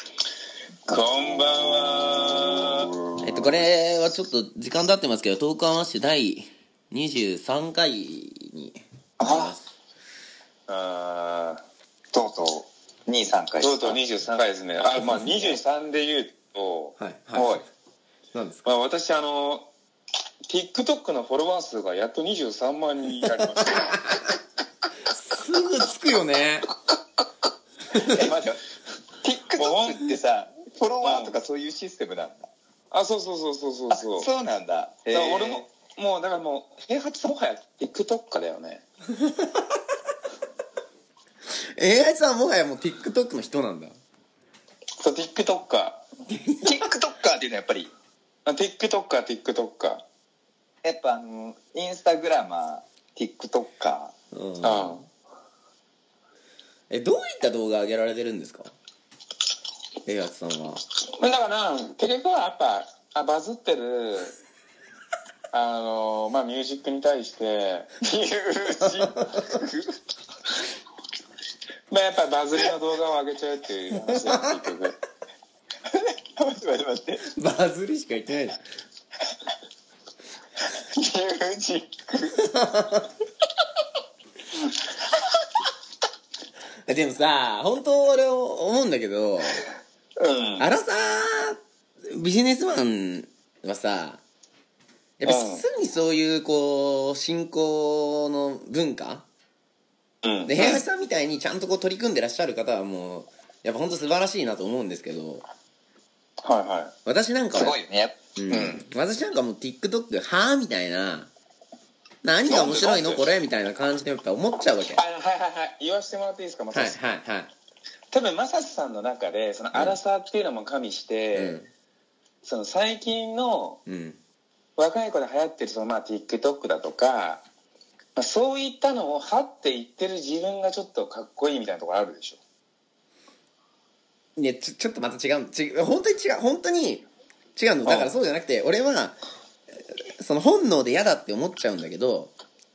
こんばんは。えっと、これはちょっと時間経ってますけど、トークアンワッシュ第23回になります。あとうとう2、3ー回。とうとう23回ですね。あ、まあ23で言うと、はいはいはい。何ですかまあ私、あの、TikTok のフォロワー数がやっと23万人になりま した。すぐつくよね。え、待ってよ。TikTok ってさ、フォロワーとかそういうシステムなんだ。あ、そうそうそうそうそうあ、そう。そうなんだ。だからへ俺ーも、もうだからもう、平八さんもはや TikTok 家だよね。 AI さんもはやもう TikTok の人なんだ。そう、TikTok 家。 TikToker っていうのはやっぱり、あ TikTok 家、TikTok 家。やっぱあの、インスタグラマー、TikToker。うん。うん。え、どういった動画上げられてるんですか ?AI さんは。だから結局はやっぱあバズってるあのまあミュージックに対してミュージックまあやっぱバズりの動画を上げちゃうっていう話だよ結局待って待って待って。バズりしか言ってない。ミュージックえでもさ、本当俺思うんだけど、うんあらさビジネスマンはさやっぱうんすぐにそういうこう信仰の文化うんで平橋さんみたいにちゃんとこう取り組んでらっしゃる方はもうやっぱ本当素晴らしいなと思うんですけどはいは私なんかすはごいよね。うん私なんかもう TikTok はあみたいな何が面白いのなんでこれみたいな感じでやっぱ思っちゃうわけあははいはいはい言わせてもらっていいですかまいさはいしはい多分まさしさんの中でそのアラサーっていうのも加味して、その最近のうんうん若い子で流行ってるそのまあ TikTok だとか、まあ、そういったのをはっていってる自分がちょっとかっこいいみたいなところあるでしょねちょちょっとまた違うち本当に違う本当に違うのだからそうじゃなくて俺はえーその本能で嫌だって思っちゃうんだけど